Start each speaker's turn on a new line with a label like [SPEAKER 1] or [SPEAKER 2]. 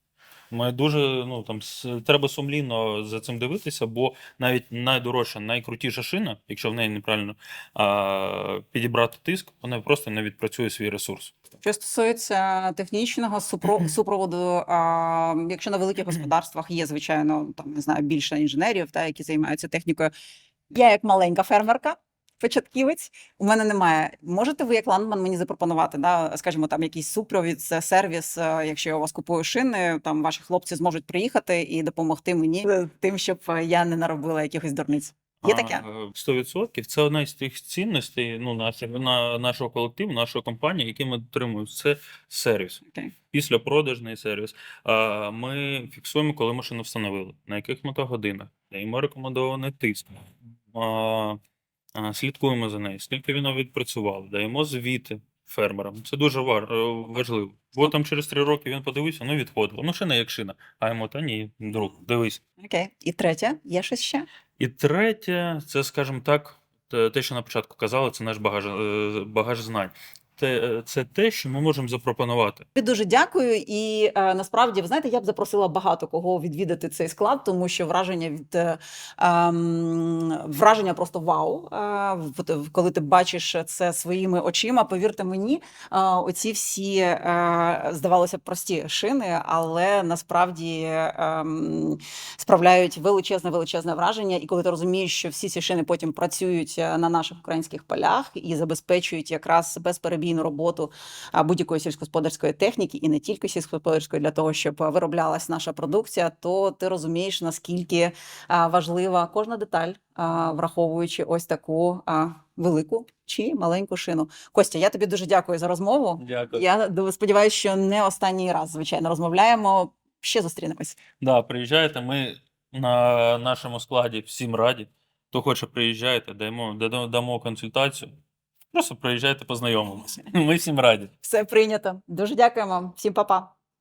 [SPEAKER 1] Ми дуже, ну там треба сумлінно за цим дивитися, бо навіть найдорожча, найкрутіша шина, якщо в неї неправильно а, підібрати тиск, вона просто не відпрацює свій ресурс.
[SPEAKER 2] Що стосується технічного супроводу, а, якщо на великих господарствах є, звичайно, там не знаю, більше інженерів, та які займаються технікою. Я як маленька фермерка, початківець, у мене немає. Можете ви, як ландман, мені запропонувати, да, скажімо, там якийсь супровід, це сервіс, е, якщо я у вас купую шини, там ваші хлопці зможуть приїхати і допомогти мені тим, щоб е, я не наробила якихось дурниць. Є таке?
[SPEAKER 1] А, 100%. Це одна із тих цінностей ну, наші- на, нашого колективу, нашої компанії, які ми дотримуємо. Це сервіс.
[SPEAKER 2] Окей.
[SPEAKER 1] Післяпродажний сервіс. А, Ми фіксуємо, коли машину встановили, на яких мотогодинах, даємо рекомендований тиск. А, Слідкуємо за нею, скільки вона відпрацювала, даємо звіти фермерам. Це дуже е, важливо. Бо там через три роки він подивився, ну відходило. Ну, шина як шина. А йому та ні, друг, дивись.
[SPEAKER 2] Окей. І третє, є щось ще?
[SPEAKER 1] І третє, це, скажімо так, те, те, що на початку казали, це наш багаж, е, багаж знань. Те, це те, що ми можемо запропонувати.
[SPEAKER 2] Дуже дякую. І е, насправді, ви знаєте, я б запросила багато кого відвідати цей склад, тому що враження від е, ем, враження просто вау. Е, коли ти бачиш це своїми очима, повірте мені, е, оці всі е, здавалося б прості шини, але насправді ем, справляють величезне величезне враження. І коли ти розумієш, що всі ці шини потім працюють е, на наших українських полях і забезпечують якраз безперебійну роботу будь-якої сільськогосподарської техніки, і не тільки сільськогосподарської, для того, щоб вироблялась наша продукція, то ти розумієш, наскільки важлива кожна деталь, враховуючи ось таку велику чи маленьку шину. Костя, я тобі дуже дякую за розмову.
[SPEAKER 1] Дякую.
[SPEAKER 2] Я сподіваюся, що не останній раз, звичайно, розмовляємо. Ще зустрінемось.
[SPEAKER 1] Да, приїжджайте. Ми на нашому складі всім раді. Хто хоче, приїжджайте, дамо, дамо консультацію. Просто приїжджайте, познайомимося. Ми всім раді.
[SPEAKER 2] Все прийнято. Дуже дякуємо. Всім па-па.